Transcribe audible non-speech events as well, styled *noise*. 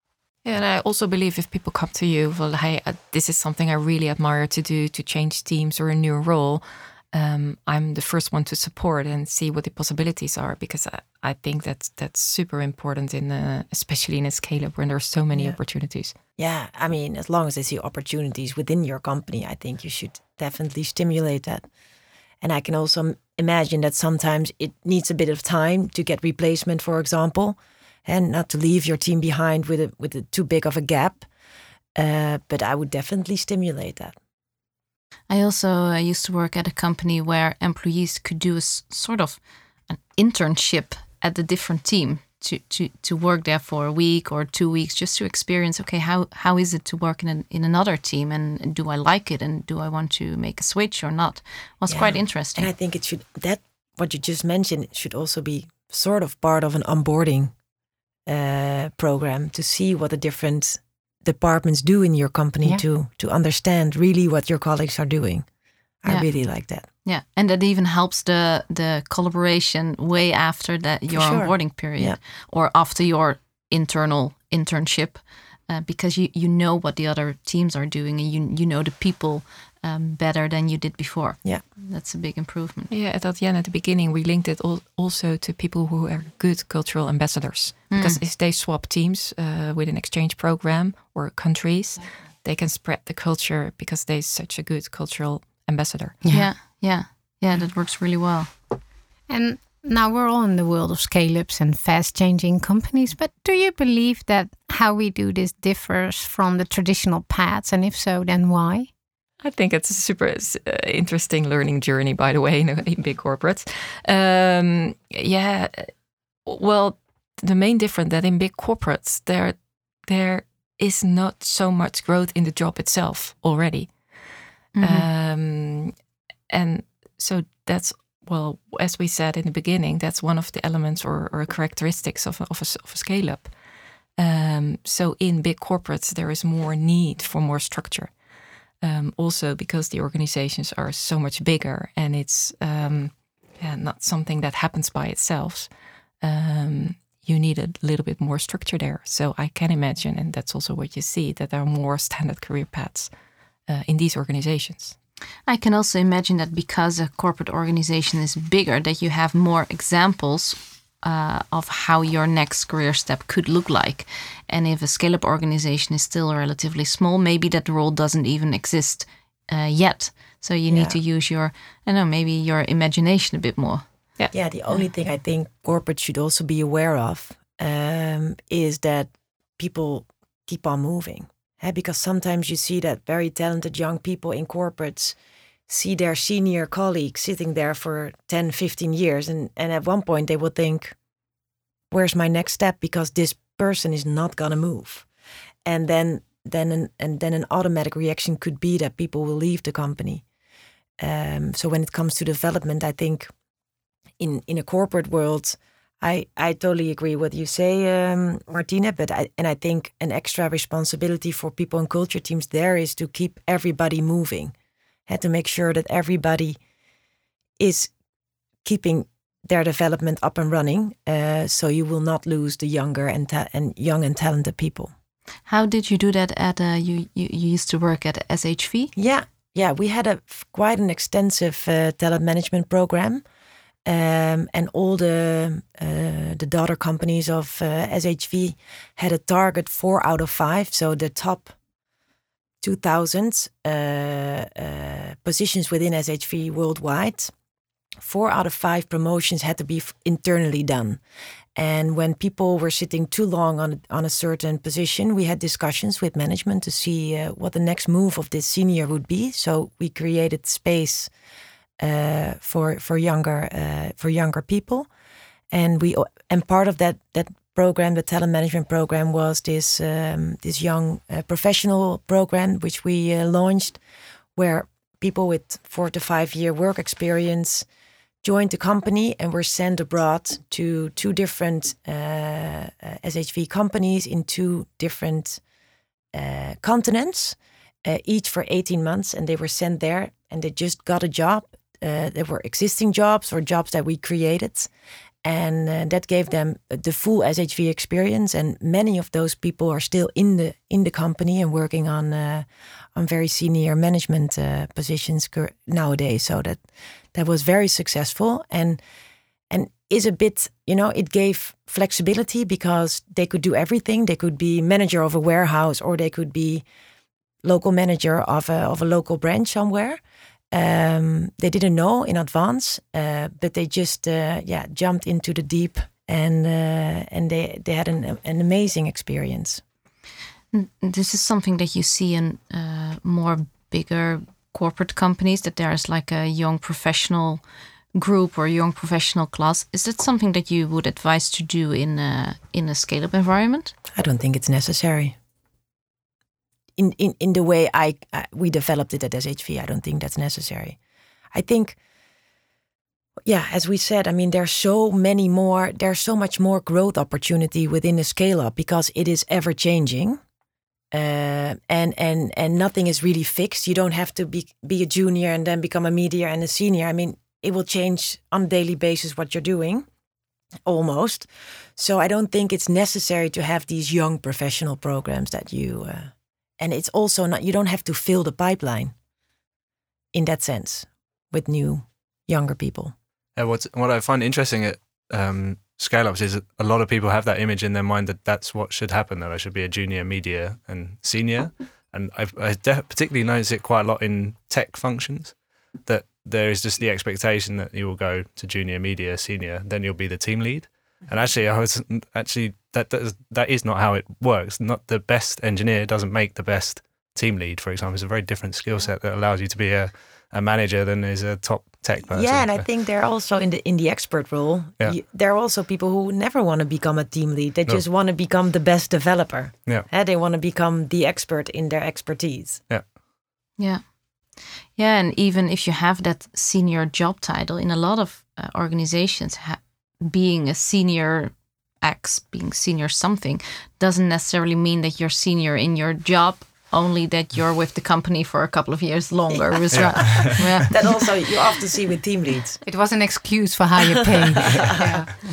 Yeah, and I also believe if people come to you, well, hey, uh, this is something I really admire to do to change teams or a new role. Um, I'm the first one to support and see what the possibilities are because I, I think that's that's super important in uh, especially in a scale up when there are so many Yeah. opportunities. Yeah, I mean, as long as they see opportunities within your company, I think you should definitely stimulate that. And I can also imagine that sometimes it needs a bit of time to get replacement, for example, and not to leave your team behind with a with a too big of a gap. Uh, but I would definitely stimulate that. I also uh, used to work at a company where employees could do a s- sort of an internship at a different team to, to, to work there for a week or two weeks just to experience okay how, how is it to work in, an, in another team and do I like it and do I want to make a switch or not was Yeah. quite interesting. And I think it should that what you just mentioned should also be sort of part of an onboarding uh, program to see what the different departments do in your company Yeah. to to understand really what your colleagues are doing. I Yeah. really like that. Yeah, and that even helps the the collaboration way after that your sure. onboarding period Yeah. or after your internal internship, uh, because you you know what the other teams are doing and you you know the people um, better than you did before. Yeah. that's a big improvement. Yeah, at Adyen at the beginning, we linked it al- also to people who are good cultural ambassadors. Because if they swap teams uh, with an exchange program or countries, they can spread the culture because they're such a good cultural ambassador. Yeah, yeah, yeah, that works really well. And now we're all in the world of scale ups and fast changing companies, but do you believe that how we do this differs from the traditional paths? And if so, then why? I think it's a super uh, interesting learning journey, by the way, *laughs* in, in big corporates. Um, yeah, well, the main difference that in big corporates there there is not so much growth in the job itself already, um, and so that's well, as we said in the beginning, that's one of the elements or, or characteristics of a, of a, of a scale up. Um, so in big corporates, there is more need for more structure um, also because the organizations are so much bigger and it's um, yeah, not something that happens by itself. Um, you need a little bit more structure there. So I can imagine, and that's also what you see, that there are more standard career paths uh, in these organizations. I can also imagine that because a corporate organization is bigger, that you have more examples uh, of how your next career step could look like. And if a scale up organization is still relatively small, maybe that role doesn't even exist uh, yet. So you need to use your, I don't know, maybe your imagination a bit more. Yeah, Yeah. the only thing I think corporate should also be aware of um, is that people keep on moving. Eh, Because sometimes you see that very talented young people in corporates see their senior colleagues sitting there for 10, 15 years. And, and at one point they will think, where's my next step? Because this person is not going to move. And then, then, an, and then an automatic reaction could be that people will leave the company. Um, so when it comes to development, I think in in a corporate world, I I totally agree with what you say, um, Martina. But I and I think an extra responsibility for people and culture teams there is to keep everybody moving, to make sure that everybody is keeping their development up and running, uh, so you will not lose the younger and ta- and young and talented people. How did you do that at uh, you, you you used to work at SHV? Yeah, yeah, we had a quite an extensive uh, talent management program, um, and all the uh, the daughter companies of uh, SHV had a target four out of five. So the top 2,000 uh, uh, positions within SHV worldwide, four out of five promotions had to be internally done. And when people were sitting too long on on a certain position, we had discussions with management to see uh, what the next move of this senior would be. So we created space uh, for for younger uh, for younger people, and we and part of that that program, the talent management program, was this um, this young uh, professional program which we uh, launched, where people with four to five year work experience joined the company and were sent abroad to two different uh, SHV companies in two different uh, continents, uh, each for 18 months. And they were sent there and they just got a job. Uh, there were existing jobs or jobs that we created. And uh, that gave them the full SHV experience. And many of those people are still in the in the company and working on uh, on very senior management positions nowadays. So that that was very successful and and is a bit you know it gave flexibility because they could do everything they could be manager of a warehouse or they could be local manager of a, of a local branch somewhere um, they didn't know in advance uh, but they just uh, yeah jumped into the deep and uh, and they they had an, an amazing experience this is something that you see in uh, more bigger corporate companies that there is like a young professional group or young professional class. Is that something that you would advise to do in a, in a scale up environment? I don't think it's necessary. In, in, in the way I, I we developed it at SHV, I don't think that's necessary. I think, yeah, as we said, I mean, there's so many more, there's so much more growth opportunity within the scale up because it is ever changing uh, and and and nothing is really fixed. You don't have to be be a junior and then become a medior and a senior. I mean, it will change on a daily basis what you're doing, almost. So I don't think it's necessary to have these young professional programs that you. Uh, and it's also not you don't have to fill the pipeline. In that sense, with new younger people. Yeah, what what I find interesting at um, scale ups is a lot of people have that image in their mind that that's what should happen. Though I should be a junior, medior, and senior. *laughs* And I've, I particularly notice it quite a lot in tech functions that there is just the expectation that you will go to junior, medior, senior, then you'll be the team lead. And actually, I was actually that that is, that is not how it works. Not the best engineer doesn't make the best team lead. For example, it's a very different skill set that allows you to be a, a manager than is a top tech person. Yeah, and I think they're also in the in the expert role. Yeah. You, there are also people who never want to become a team lead. They no. just want to become the best developer. Yeah, and they want to become the expert in their expertise. Yeah, yeah, yeah. And even if you have that senior job title in a lot of uh, organizations, being a senior X, being senior something, doesn't necessarily mean that you're senior in your job only that you're with the company for a couple of years longer. Yeah. yeah. that also you often see with team leads. It was an excuse for higher pay. *laughs* yeah.